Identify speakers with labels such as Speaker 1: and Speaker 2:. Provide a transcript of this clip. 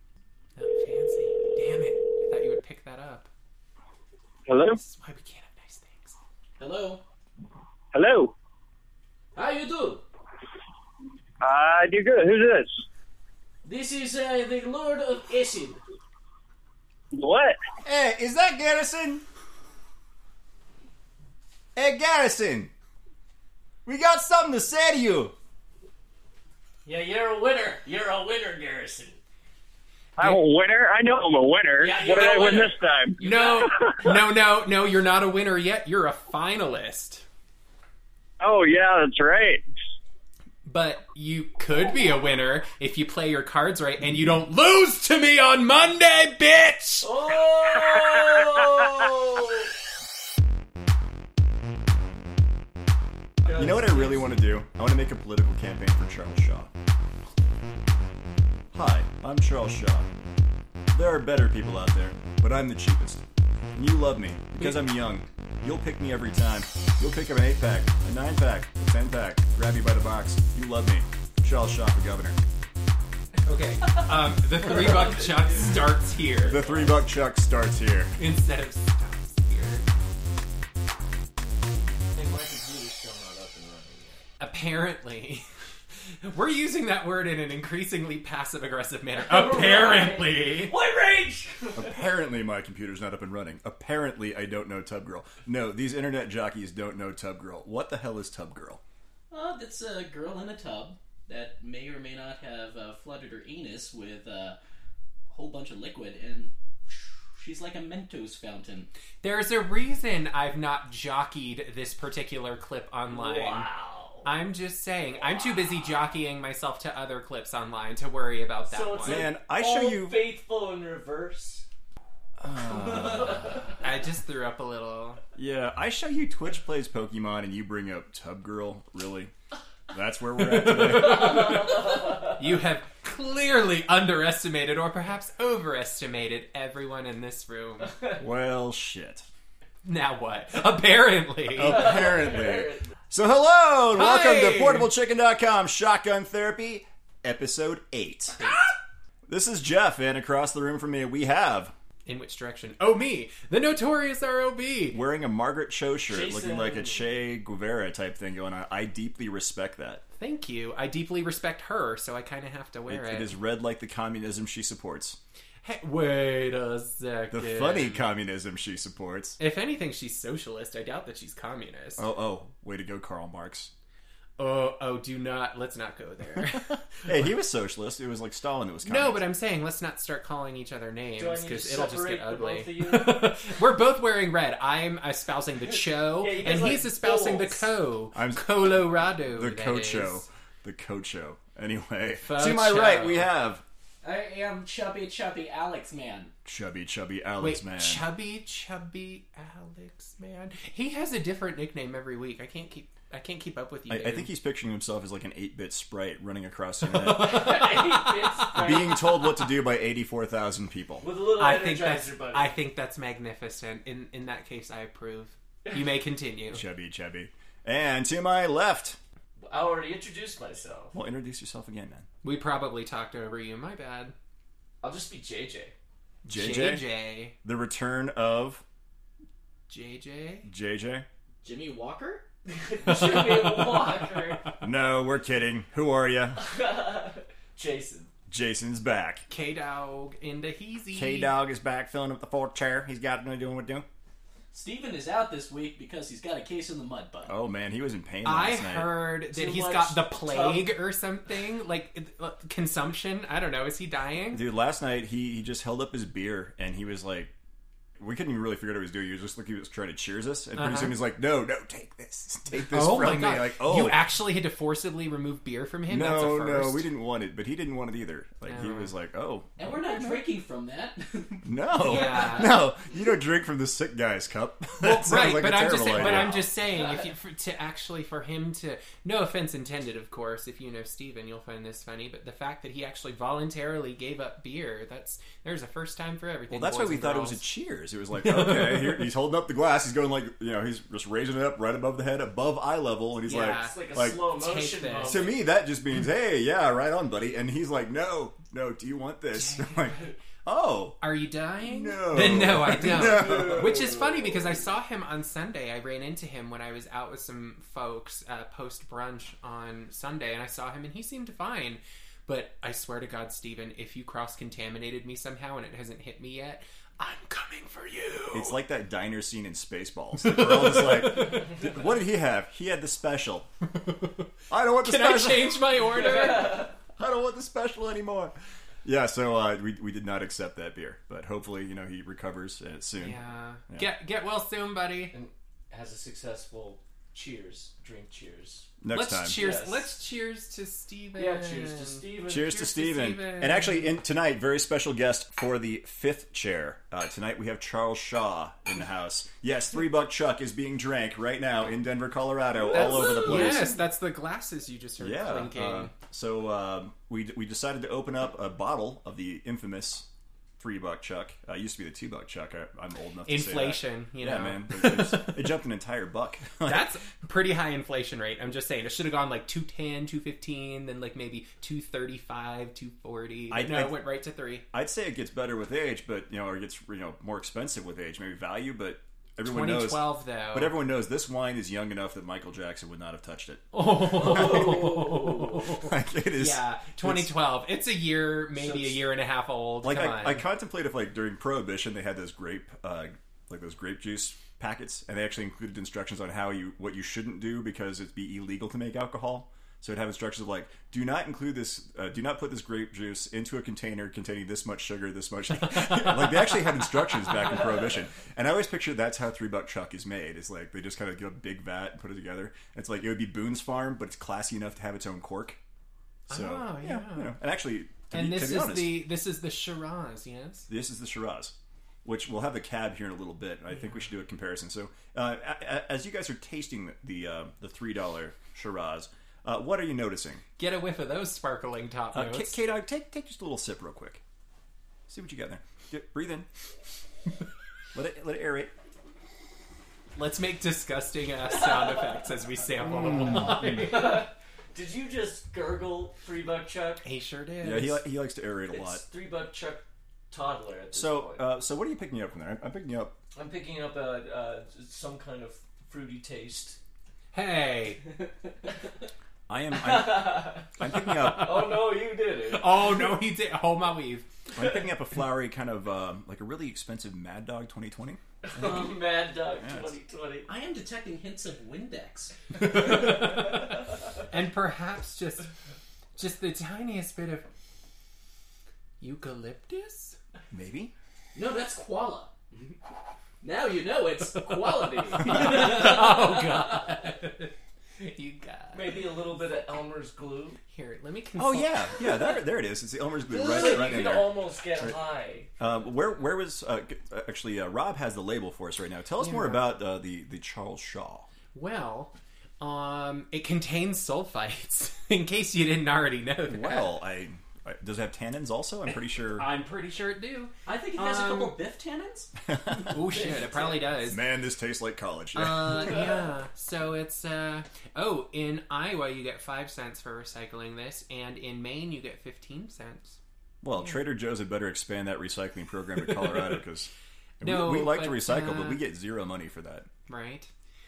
Speaker 1: That fancy. Damn it. I thought you would pick that up.
Speaker 2: Hello?
Speaker 1: This is why we can't have nice things. Hello.
Speaker 2: Hello?
Speaker 1: How you do?
Speaker 2: I do Uh, good. Who's this?
Speaker 1: This is uh, the Lord of Isid.
Speaker 2: What?
Speaker 3: Hey, is that Garrison? Hey, Garrison, we got something to say to you.
Speaker 4: Yeah, you're a winner. You're a winner, Garrison.
Speaker 2: I'm a winner? I know I'm a winner.
Speaker 4: Yeah, you're
Speaker 2: what did
Speaker 4: a
Speaker 2: I win
Speaker 4: winner.
Speaker 2: this time?
Speaker 1: No, no, no, no, you're not a winner yet. You're a finalist.
Speaker 2: Oh, yeah, that's right.
Speaker 1: But you could be a winner if you play your cards right and you don't lose to me on Monday, bitch!
Speaker 4: Oh!
Speaker 3: You know what I really want to do? I want to make a political campaign for Charles Shaw. Hi, I'm Charles Shaw. There are better people out there, but I'm the cheapest. And you love me because I'm young. You'll pick me every time. You'll pick up an 8 pack, a 9 pack, a 10 pack, grab you by the box. You love me. Charles Shaw for governor.
Speaker 1: Okay, um, the three buck chuck starts here
Speaker 3: The three buck chuck starts here.
Speaker 1: instead of stops here. Apparently. We're using that word in an increasingly passive aggressive manner. Apparently.
Speaker 4: White rage!
Speaker 3: Apparently, my computer's not up and running. Apparently, I don't know Tub Girl. No, these internet jockeys don't know Tub Girl. What the hell is Tub Girl?
Speaker 5: Uh, that's a girl in a tub that may or may not have uh, flooded her anus with uh, a whole bunch of liquid, and she's like a Mentos fountain.
Speaker 1: There's a reason I've not jockeyed this particular clip online.
Speaker 4: Wow.
Speaker 1: I'm just saying, I'm too busy jockeying myself to other clips online to worry about that
Speaker 4: So
Speaker 1: one.
Speaker 4: it's
Speaker 3: Man, I show
Speaker 4: Old
Speaker 3: you.
Speaker 4: faithful in reverse.
Speaker 1: I just threw up a little.
Speaker 3: Yeah, I show you Twitch plays Pokemon and you bring up Tub Girl. Really? That's where we're at today.
Speaker 1: You have clearly underestimated or perhaps overestimated everyone in this room.
Speaker 3: well, shit.
Speaker 1: Now what? Apparently.
Speaker 3: Oh. Apparently. So, hello and welcome
Speaker 1: Hi.
Speaker 3: to PortableChicken.com Shotgun Therapy, Episode 8. this is Jeff, and across the room from me, we have
Speaker 1: In which direction? Oh, me, the notorious ROB.
Speaker 3: wearing a Margaret Cho shirt looking
Speaker 4: Jason.
Speaker 3: like a Che Guevara type thing going on. I deeply respect that.
Speaker 1: Thank you. I deeply respect her, so I kind of have to
Speaker 3: It,
Speaker 1: wear it.
Speaker 3: it is red like the communism she supports.
Speaker 1: Hey, wait a
Speaker 3: The
Speaker 1: second.
Speaker 3: funny communism she supports.
Speaker 1: If anything, she's socialist. I doubt that she's communist.
Speaker 3: Oh, oh, way to go, Karl Marx.
Speaker 1: oh, oh, do not. Let's not go there.
Speaker 3: Hey, he was socialist. It was like Stalin that was communist.
Speaker 1: no, but I'm saying let's not start calling each other names
Speaker 4: Do I need
Speaker 1: because
Speaker 4: to
Speaker 1: it'll just get
Speaker 4: separate the
Speaker 1: ugly.
Speaker 4: both
Speaker 1: We're both wearing red. I'm espousing the Cho,
Speaker 4: Yeah, you guys
Speaker 1: and
Speaker 4: like
Speaker 1: he's espousing the
Speaker 4: bulls.
Speaker 1: Co.
Speaker 3: I'm-
Speaker 1: Colorado.
Speaker 3: the
Speaker 1: that
Speaker 3: Cocho.
Speaker 1: is.
Speaker 3: The Cocho. Anyway,
Speaker 1: Faux
Speaker 3: to my
Speaker 1: show.
Speaker 3: right we have
Speaker 5: I am chubby, chubby Alex man.
Speaker 3: chubby, chubby Alex
Speaker 1: Wait,
Speaker 3: man.
Speaker 1: chubby, chubby Alex man. He has a different nickname every week. I can't keep. I can't keep up with you.
Speaker 3: I, I
Speaker 1: dude.
Speaker 3: think he's picturing himself as like an eight-bit sprite running across the internet,
Speaker 4: It's-
Speaker 3: being told what to do by eighty-four thousand people.
Speaker 4: With a little
Speaker 1: I
Speaker 4: energizer
Speaker 1: think that's.
Speaker 4: buddy.
Speaker 1: I think that's magnificent. In in that case, I approve. You may continue.
Speaker 3: Chubby, chubby. And to my left,
Speaker 4: I already introduced myself.
Speaker 3: well, introduce yourself again, man.
Speaker 1: We probably talked over you. My bad.
Speaker 4: I'll just be JJ.
Speaker 3: JJ,
Speaker 1: JJ.
Speaker 3: the return of
Speaker 1: JJ?
Speaker 3: JJ.
Speaker 5: Jimmy Walker?
Speaker 4: Jimmy Walker.
Speaker 3: No, we're kidding. Who are you?
Speaker 4: Jason.
Speaker 3: Jason's back.
Speaker 1: K Dog in the heezy.
Speaker 3: K Dog is back filling up the fourth chair. He's got no doing what doing.
Speaker 5: Steven is out this week because he's got a case in the mud bug.
Speaker 3: Oh man, he was in pain
Speaker 1: I
Speaker 3: last night.
Speaker 1: heard that
Speaker 4: Too
Speaker 1: he's
Speaker 4: much
Speaker 1: got the plague or something, like it- uh, consumption. I don't know. Is he dying?
Speaker 3: Dude, last night he, he just held up his beer and he was like, we couldn't really figure out what he was doing. He was just like he was trying to cheers us, and pretty
Speaker 1: Uh-huh.
Speaker 3: soon he's like, "No, no, take this, take this
Speaker 1: oh
Speaker 3: from
Speaker 1: my
Speaker 3: me."
Speaker 1: god!
Speaker 3: Like, oh,
Speaker 1: You actually had to forcibly remove beer from him. That's
Speaker 3: no,
Speaker 1: a first.
Speaker 3: no, we didn't want it, but he didn't want it either. Like he
Speaker 1: No.
Speaker 3: was like, "Oh,
Speaker 5: And we're not drinking from that.
Speaker 3: no,
Speaker 1: Yeah.
Speaker 3: no, you don't drink from the sick guy's cup." That sounds
Speaker 1: right,
Speaker 3: like a
Speaker 1: but I'm just
Speaker 3: terrible
Speaker 1: saying, but
Speaker 3: idea.
Speaker 1: I'm just saying, if you, for, to actually for him to, no offense intended, of course. If you know Steven, you'll find this funny. But the fact that he actually voluntarily gave up beer, that's there's a first time for everything.
Speaker 3: Well, that's why
Speaker 1: boys
Speaker 3: we
Speaker 1: and
Speaker 3: thought it
Speaker 1: girls.
Speaker 3: was a cheers It was like, okay, here, he's holding up the glass. He's going like, you know, he's just raising it up right above the head, above eye level, and he's
Speaker 1: Yeah.
Speaker 4: It's like a
Speaker 3: Like,
Speaker 4: slow
Speaker 1: take
Speaker 4: motion.
Speaker 1: this.
Speaker 4: moment.
Speaker 3: like, to me, that just means, hey, yeah, right on, buddy. And he's like, no, no, do you want this? I'm like, oh,
Speaker 1: Are you dying?
Speaker 3: No.
Speaker 1: Then no, I don't.
Speaker 3: No.
Speaker 1: Which is funny because I saw him on Sunday. I ran into him when I was out with some folks uh, post brunch on Sunday, and I saw him, and he seemed fine. But I swear to God, Steven, if you cross contaminated me somehow and it hasn't hit me yet, I'm coming for you.
Speaker 3: It's like that diner scene in Spaceballs. The girl is like, "Did- what did he have? He had the special. I don't want the
Speaker 1: Can I
Speaker 3: special.
Speaker 1: change my order?
Speaker 3: I don't want the special anymore. Yeah, so uh, we, we did not accept that beer, but hopefully, you know, he recovers uh, soon.
Speaker 1: yeah. Get get well soon, buddy.
Speaker 4: And has a successful cheers. Drink cheers.
Speaker 3: Next
Speaker 1: let's
Speaker 3: time.
Speaker 1: cheers.
Speaker 4: Yes.
Speaker 1: Let's cheers to Steven.
Speaker 4: Yeah, cheers to Steven.
Speaker 3: Cheers, to
Speaker 1: Cheers to
Speaker 3: Steven.
Speaker 1: Steven.
Speaker 3: And actually, in, tonight, very special guest for the fifth chair. Uh, tonight, we have Charles Shaw in the house. Yes, Three Buck Chuck is being drank right now in Denver, Colorado, all over the place.
Speaker 1: Yes, that's the glasses you just heard
Speaker 3: Yeah.
Speaker 1: clinking.
Speaker 3: uh, so um, we we decided to open up a bottle of the infamous three buck chuck. Uh, it used to be the two buck chuck. I, I'm old enough. to say that.
Speaker 1: Inflation, you know.
Speaker 3: Yeah, man. It, was- it jumped an entire buck.
Speaker 1: That's pretty high inflation rate. I'm just saying. It should have gone like 210, 215, then like maybe 235, 240.
Speaker 3: I-
Speaker 1: no,
Speaker 3: I-
Speaker 1: it went right to 3.
Speaker 3: I'd say it gets better with age, but you know, or it gets you know more expensive with age, maybe value, but everyone knows.
Speaker 1: 2012 though.
Speaker 3: But everyone knows this wine is young enough that Michael Jackson would not have touched it.
Speaker 1: Oh.
Speaker 3: Like it is.
Speaker 1: yeah, 2012. It's, a year, maybe a
Speaker 4: Since-
Speaker 1: year and a half old.
Speaker 3: Like
Speaker 1: Come
Speaker 3: I,
Speaker 1: on.
Speaker 3: I contemplate if like during Prohibition they had those grape uh, like those grape juice packets and they actually included instructions on how you what you shouldn't do because it'd be illegal to make alcohol. So it'd have instructions of like do not include this uh, do not put this grape juice into a container containing this much sugar, this much like they actually had instructions back in Prohibition. And I always picture that's how three buck chuck is made. It's like they just kinda get a big vat and put it together. It's like it would be Boone's farm, but it's classy enough to have its own cork. So
Speaker 1: Oh, yeah.
Speaker 3: you know. and actually to
Speaker 1: and
Speaker 3: be,
Speaker 1: this
Speaker 3: to be
Speaker 1: is
Speaker 3: honest,
Speaker 1: the this is the Shiraz, yes.
Speaker 3: this is the Shiraz, which we'll have the cab here in a little bit. I think we should do a comparison. So, uh, a- a- as you guys are tasting the uh, the three dollar Shiraz, uh, what are you noticing?
Speaker 1: Get a whiff of those sparkling top
Speaker 3: Uh,
Speaker 1: notes.
Speaker 3: K Dog, take take just a little sip real quick. See what you got there. Get- breathe in. let it let it aerate.
Speaker 1: Let's make disgusting ass sound effects as we sample them.
Speaker 3: Mm.
Speaker 4: Did you just gurgle three buck chuck?
Speaker 1: He sure did.
Speaker 3: Yeah, he, li- he likes to aerate a
Speaker 4: It's
Speaker 3: lot.
Speaker 4: three buck chuck toddler at this
Speaker 3: So,
Speaker 4: point.
Speaker 3: uh, so what are you picking up from there? I'm picking up.
Speaker 4: I'm picking up a uh, some kind of fruity taste.
Speaker 1: Hey.
Speaker 3: I am. I'm, I'm picking up.
Speaker 4: Oh no, you did it.
Speaker 1: Oh no, he did. Oh my weave.
Speaker 3: I'm picking up a flowery kind of um, like a really expensive Mad Dog 2020.
Speaker 4: Mad Dog
Speaker 3: Yes.
Speaker 4: 2020.
Speaker 5: I am detecting hints of Windex.
Speaker 1: and perhaps just just the tiniest bit of eucalyptus
Speaker 3: Maybe.
Speaker 5: No, that's koala. Now you know it's quality.
Speaker 1: oh god you got it.
Speaker 4: Maybe a little bit of Elmer's glue.
Speaker 1: here let me consult.
Speaker 3: Oh yeah, yeah. There, there it is. It's the Elmer's glue right,
Speaker 4: Like,
Speaker 3: right
Speaker 4: you
Speaker 3: in
Speaker 4: could
Speaker 3: there.
Speaker 4: almost get high.
Speaker 3: Um, where where was uh, g- uh, actually uh, Rob has the label for us right now. Tell us more
Speaker 1: Rob.
Speaker 3: about uh, the the Charles Shaw.
Speaker 1: well um it contains sulfites in case you didn't already know that.
Speaker 3: Well, I, I does it have tannins also? I'm pretty sure.
Speaker 1: i'm pretty sure it do
Speaker 5: I think it has a
Speaker 1: Um,
Speaker 5: couple biff tannins.
Speaker 1: oh shit it probably does
Speaker 3: Man, this tastes like college.
Speaker 1: uh, yeah. So it's uh oh, in Iowa you get five cents for recycling this, and in Maine you get fifteen cents.
Speaker 3: well, Trader Joe's had better expand that recycling program to Colorado because
Speaker 1: No,
Speaker 3: we, we like to
Speaker 1: but,
Speaker 3: recycle,
Speaker 1: uh,
Speaker 3: but we get zero money for that.
Speaker 1: right?